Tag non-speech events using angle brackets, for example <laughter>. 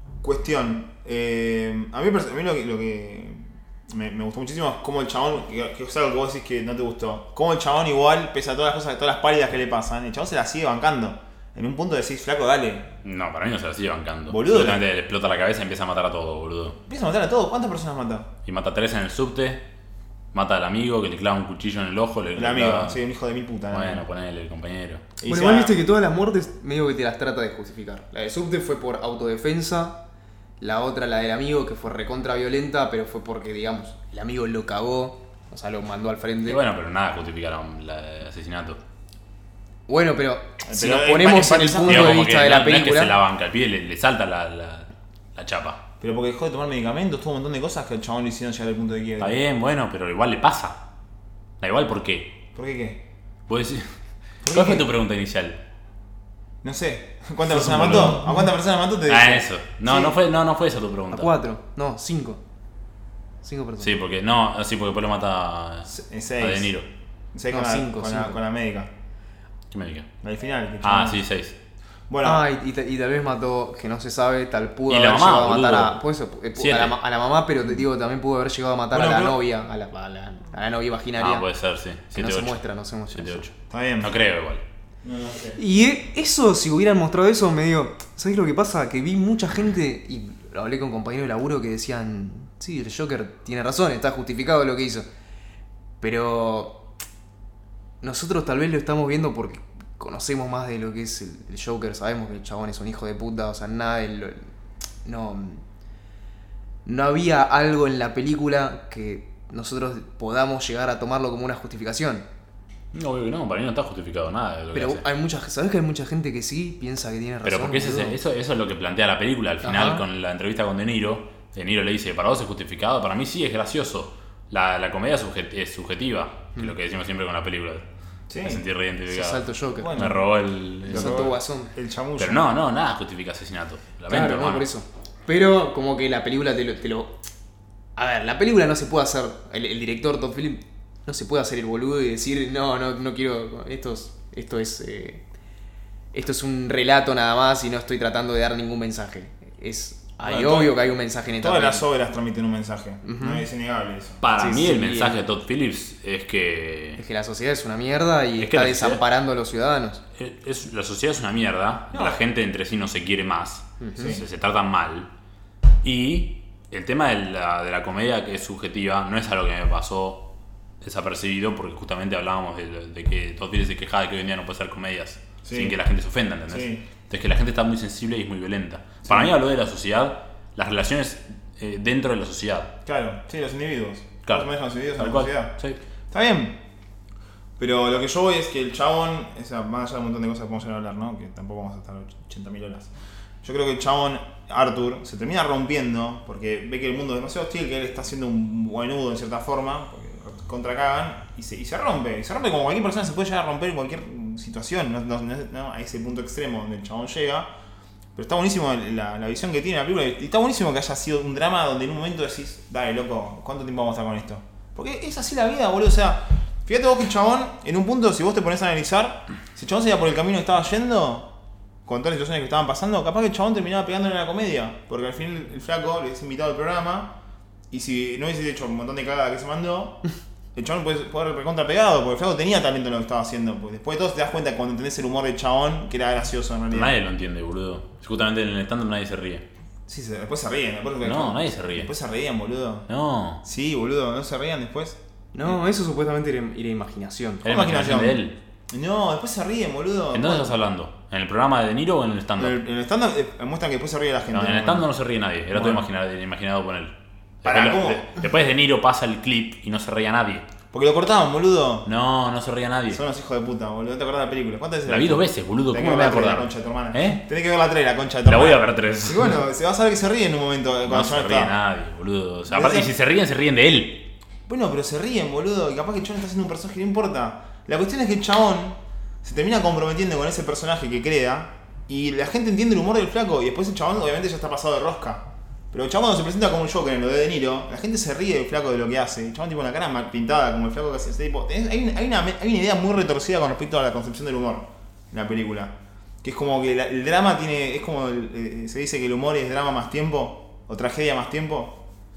cuestión. Eh, a mí, pers- a mí lo que, lo que me, me gustó muchísimo es cómo el chabón, que, que es algo que vos decís que no te gustó, cómo el chabón igual, pese a todas las cosas, todas las pálidas que le pasan, el chabón se la sigue bancando. En un punto decís, flaco, dale. No, para mí no se la sigue bancando. Boludo. Solamente le explota la cabeza y empieza a matar a todo, boludo. Empieza a matar a todos. ¿Cuántas personas mata? Y mata a tres en el subte, mata al amigo que le clava un cuchillo en el ojo, le El le amigo, clava- sí, un hijo de mil puta. ¿no? Bueno, ponele el compañero. Y bueno, dice, igual ah, viste que todas las muertes medio que te las trata de justificar. La de Subte fue por autodefensa, la otra, la del amigo, que fue recontra violenta, pero fue porque, digamos, el amigo lo cagó, o sea, lo mandó al frente. Y bueno, pero nada justifica la- la- el asesinato. Bueno, pero si Pero nos empa- ponemos en el empatizás- punto Digo, de como vista que de no- la No es que se la película, banca, el pibe le, le salta la, la- la chapa. Pero porque dejó de tomar medicamentos, tuvo un montón de cosas que el chabón le hicieron llegar al punto de quiebra. Está bien, bueno, pero igual le pasa. Da igual por qué. ¿Por qué qué? Vos decís- ¿Por ¿Cuál qué? fue tu pregunta inicial? No sé. <laughs> ¿Cuántas Sos un personas mató? boludo. ¿A cuántas personas mató? Te Ah, digo. eso. No, Sí. no, fue, no, no fue esa tu pregunta. A cuatro, no, cinco. Cinco personas. Sí, porque no, sí, porque después lo mata a, Se- a seis. De Niro. Seis No, con, la- cinco, con la, cinco. con la médica. ¿Qué me dije? Al final. que Ah, chabón- sí, 6. Bueno, Ah, y, y ta- y tal vez mató, que no se sabe, tal pudo Y haber la mamá, llegado a matar boludo. a. por eso, eh, pu- Siete. a, la, ma- a la mamá, pero te digo, también pudo haber llegado a matar Bueno, a la pero- novia, a la, a la- a la novia vaginaria. Ah, puede ser, sí. que no 7, se 8. muestra, no se muestra. 7, 8. está bien. No creo igual. No, no sé. Y eh, eso, si hubieran mostrado eso, me digo, ¿sabés lo que pasa? Que vi mucha gente, y lo hablé con compañeros de laburo que decían, sí, el Joker tiene razón, está justificado lo que hizo. Pero nosotros tal vez lo estamos viendo porque conocemos más de lo que es el, el Joker, sabemos que el chabón es un hijo de puta, o sea, nada, de lo- no... No había algo en la película que nosotros podamos llegar a tomarlo como una justificación. No, obvio que no, para mí no está justificado nada de lo que Pero hace. hay mucha, ¿sabes que hay mucha gente que sí piensa que tiene razón? Pero porque ese es- boludo? eso, eso es lo que plantea la película. Al final, Ajá. con la entrevista con De Niro, De Niro le dice, para vos es justificado, para mí sí es gracioso. La, la comedia subjet- es subjetiva, que es lo que decimos siempre con la película. Sí. Me sentí Se reidentificado. salto Joker. Bueno. Me robó el... el- Lo Pero- Santo Guasón. El chamullo. Pero no, no, nada justifica asesinato. Lamento, claro, no, hermano. por eso. Pero como que la película te lo, te lo- A ver, la película no se puede hacer. El, el director Todd Phillips no se puede hacer el boludo y decir, no, no, no quiero. Esto es. Esto es, eh, esto es un relato nada más y no estoy tratando de dar ningún mensaje. Es. Hay Bueno, obvio todo- que hay un mensaje en esta Todas las película. obras transmiten un mensaje. No es innegable eso. Para Sí, mí sí, el mensaje de eh. Todd Phillips es que... Es que la sociedad es una mierda y Es que está la sociedad- desamparando a los ciudadanos. Es- la sociedad es una mierda, No. la gente entre sí no se quiere más, Sí. se, se tratan mal. Y el tema de la, de la comedia que es subjetiva no es algo que me pasó desapercibido, porque justamente hablábamos de, de que Todd Phillips se quejaba de que hoy en día no puede hacer comedias Sí. sin que la gente se ofenda, ¿entendés? Sí. Entonces que la gente está muy sensible y es muy violenta. Para mí habló de la sociedad, las relaciones eh, dentro de la sociedad. Claro, sí, los individuos. Claro. ¿Cómo manejan los individuos en Tal la cual. sociedad? Sí. Está bien. Pero lo que yo voy es que el chabón, o sea, más allá de un montón de cosas que podemos llegar a hablar, ¿no? Que tampoco vamos a estar 80.000 horas. Yo creo que el chabón, Arthur, se termina rompiendo porque ve que el mundo es demasiado hostil, que él está siendo un buenudo en cierta forma, porque contra cagan, y se, y se rompe. Y se rompe como cualquier persona se puede llegar a romper en cualquier situación, no, no- no- no a ese punto extremo donde el chabón llega. Pero está buenísimo la, la visión que tiene la película. Y está buenísimo que haya sido un drama donde en un momento decís, dale, loco, ¿cuánto tiempo vamos a estar con esto? Porque es así la vida, boludo. O sea, fíjate vos que el chabón, en un punto, si vos te pones a analizar, si el chabón se iba por el camino que estaba yendo, con todas las situaciones que estaban pasando, capaz que el chabón terminaba pegándole en la comedia. Porque al fin el flaco le es invitado al programa. Y si no hubiese hecho un montón de cagadas que se mandó, el chabón puede, puede haber recontra pegado. Porque el flaco tenía talento en lo que estaba haciendo. Porque después de todo te das cuenta cuando entendés el humor del chabón que era gracioso en realidad. Nadie lo entiende, boludo. Justamente en el stand nadie se ríe. Sí, se- después se ríen. Después No, nadie se ríe. Después se rían, boludo. No. Sí, boludo, no se rían después. No, eso supuestamente era, era imaginación. Era imaginación de él. No, después se ríen, boludo. ¿En dónde estás hablando? ¿En el programa de De Niro o en el En stand-up? el, en el stand-up eh, muestran que después se ríe la gente. No, en el ¿no? stand-up no se ríe nadie. Era todo Bueno. imaginado, imaginado por él. Después Pará, lo- ¿cómo? de- después De Niro pasa el clip y no se ría nadie. Porque lo cortaban, boludo. No, no se ría nadie. Son los hijos de puta, boludo. No te acordás de la película. ¿Cuántas veces La vi dos veces, boludo. Tenés ¿Cómo me voy que a ver la tres, la acordar? concha de tu hermana. ¿Eh? Tenés que ver la 3, la concha de tu La voy hermana. a ver Y tres. bueno, se va a saber que se ríen en un momento. eh, Cuando No ya se no ríe está. nadie, boludo. O sea, ¿De aparte, y esa? si se ríen, se ríen de él. Bueno, pero se ríen, boludo. Y capaz que el chabón está haciendo un personaje, no importa. La cuestión es que el chabón se termina comprometiendo con ese personaje que crea. Y la gente entiende el humor del flaco. Y después el chabón, obviamente, ya está pasado de rosca. Pero el chabón cuando se presenta como un Joker en lo de De Niro, la gente se ríe del flaco de lo que hace. El chabón, tipo, la cara mal pintada, como el flaco que hace. ese tipo. Es- Hay, una- hay una, hay una idea muy retorcida con respecto a la concepción del humor en la película. Que es como que la- el drama tiene. Es como. el- eh, se dice que el humor es drama más tiempo. O tragedia más tiempo.